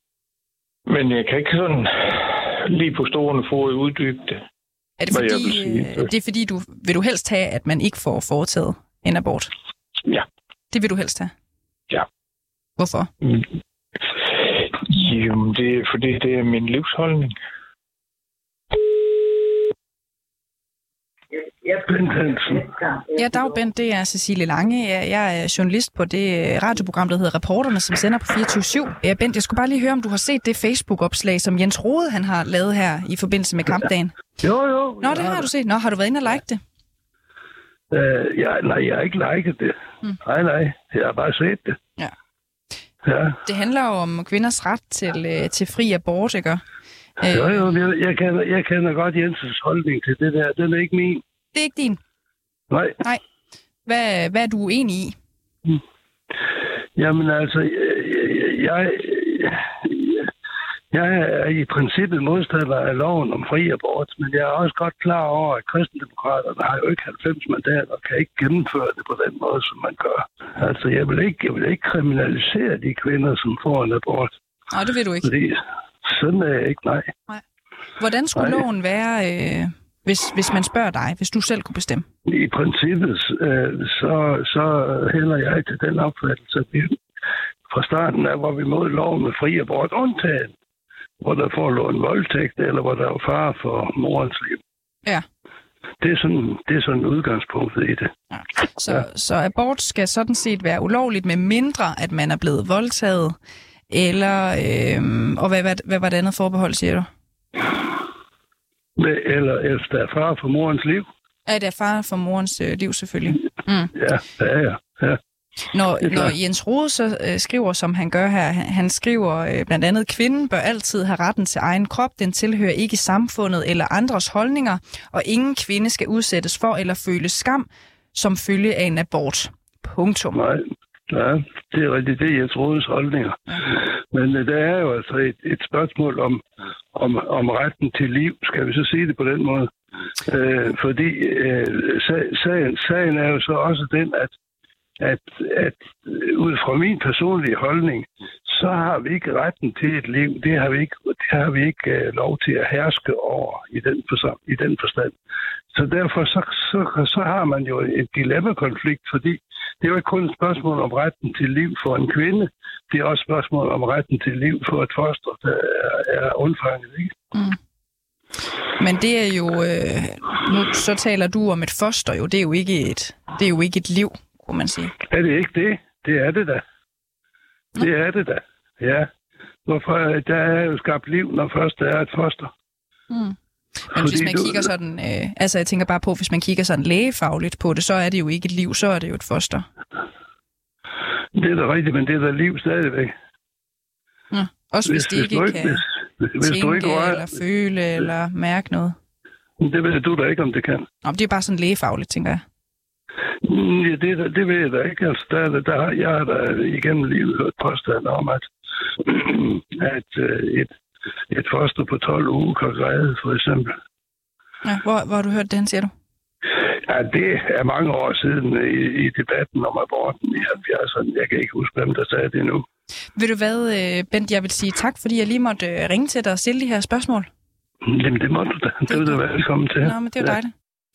men jeg kan ikke sådan lige på stående fod uddybe det. Er det fordi, det er fordi du, vil du helst have, at man ikke får foretaget en abort? Ja. Det vil du helst have? Ja. Hvorfor? Jamen, det er fordi, det er min livsholdning. Bent Hansen. Ja, dag Bent, det er Cecilie Lange. Jeg er journalist på det radioprogram, der hedder Reporterne, som sender på 24-7. Ja, Bent, jeg skulle bare lige høre, om du har set det Facebook-opslag, som Jens Rode han har lavet her i forbindelse med kampdagen. Jo, jo. Nå, det har du set. Nå, har du været inde og like det? Uh, ja, nej, jeg har ikke liket det. Mm. Nej, nej, jeg har bare set det. Ja. Det handler jo om kvinders ret til, øh, til fri abort, ikke? Øh, jo, jo, jeg, jeg, kender, jeg kender godt Jensens holdning til det der. Den er ikke min. Det er ikke din? Nej. Nej. Hvad, hvad er du enig i? Jamen altså, jeg, jeg, jeg er i princippet modstander af loven om fri abort, men jeg er også godt klar over, at kristendemokraterne har jo ikke 90 mandater og kan ikke gennemføre det på den måde, som man gør. Altså, jeg vil ikke, jeg vil ikke kriminalisere de kvinder, som får en abort. Nej, det vil du ikke. Fordi sådan er jeg ikke, nej. nej. Hvordan skulle nej. loven være, øh, hvis, hvis man spørger dig, hvis du selv kunne bestemme? I princippet, øh, så, så hælder jeg til den opfattelse, at vi fra starten af var vi mod loven med fri abort undtagen hvor der får en voldtægt, eller hvor der er far for morens liv. Ja. Det er sådan, det er sådan udgangspunktet i det. Ja. Så, ja. så abort skal sådan set være ulovligt, med mindre at man er blevet voldtaget, eller, øh, og hvad, hvad, hvad var det andet forbehold, siger du? Med, eller efter er far for morens liv. Ja, det er far for morens øh, liv, selvfølgelig. Mm. Ja, ja, ja. ja. Når, når Jens Rode så øh, skriver, som han gør her, han, han skriver øh, blandt andet, kvinden bør altid have retten til egen krop, den tilhører ikke samfundet eller andres holdninger, og ingen kvinde skal udsættes for eller føle skam som følge af en abort. Punktum. Nej, ja, det er rigtigt, det er Jens Rodes holdninger. Men øh, der er jo altså et, et spørgsmål om, om, om retten til liv, skal vi så sige det på den måde. Øh, fordi øh, sagen, sagen er jo så også den, at at, at øh, ud fra min personlige holdning, så har vi ikke retten til et liv. Det har vi ikke, det har vi ikke uh, lov til at herske over i den, forstand, i den forstand. Så derfor så, så, så har man jo et dilemma-konflikt, fordi det er jo ikke kun et spørgsmål om retten til liv for en kvinde, det er også et spørgsmål om retten til liv for et foster, der er, er undfanget. Ikke? Mm. Men det er jo, øh, nu så taler du om et foster jo, det er jo ikke et, det er jo ikke et liv kunne man sige. Er det ikke det? Det er det da. Det er det da, ja. Hvorfor? Der er jo skabt liv, når først der er et foster. Mm. Men Fordi hvis man kigger sådan, øh, altså jeg tænker bare på, hvis man kigger sådan lægefagligt på det, så er det jo ikke et liv, så er det jo et foster. Det er da rigtigt, men det er da liv stadigvæk. Ja. Også hvis, hvis det ikke hvis kan hvis, hvis tænke, du ikke var... eller føle, eller mærke noget. Det ved du da ikke, om det kan. Nå, det er bare sådan lægefagligt, tænker jeg. Ja, det, det ved jeg da ikke. Altså, der, der, jeg har da igennem livet hørt påstand om, at, at øh, et, et foster på 12 uger kan græde, for eksempel. Ja, hvor, hvor har du hørt den, siger du? Ja, det er mange år siden i, i debatten om aborten i 70'erne. Jeg kan ikke huske, hvem der sagde det nu. Ved du hvad, øh, Bent, jeg vil sige tak, fordi jeg lige måtte øh, ringe til dig og stille de her spørgsmål. Jamen, det må du da. Det, det vil du være velkommen til. Nå, men det er jo ja. dejligt.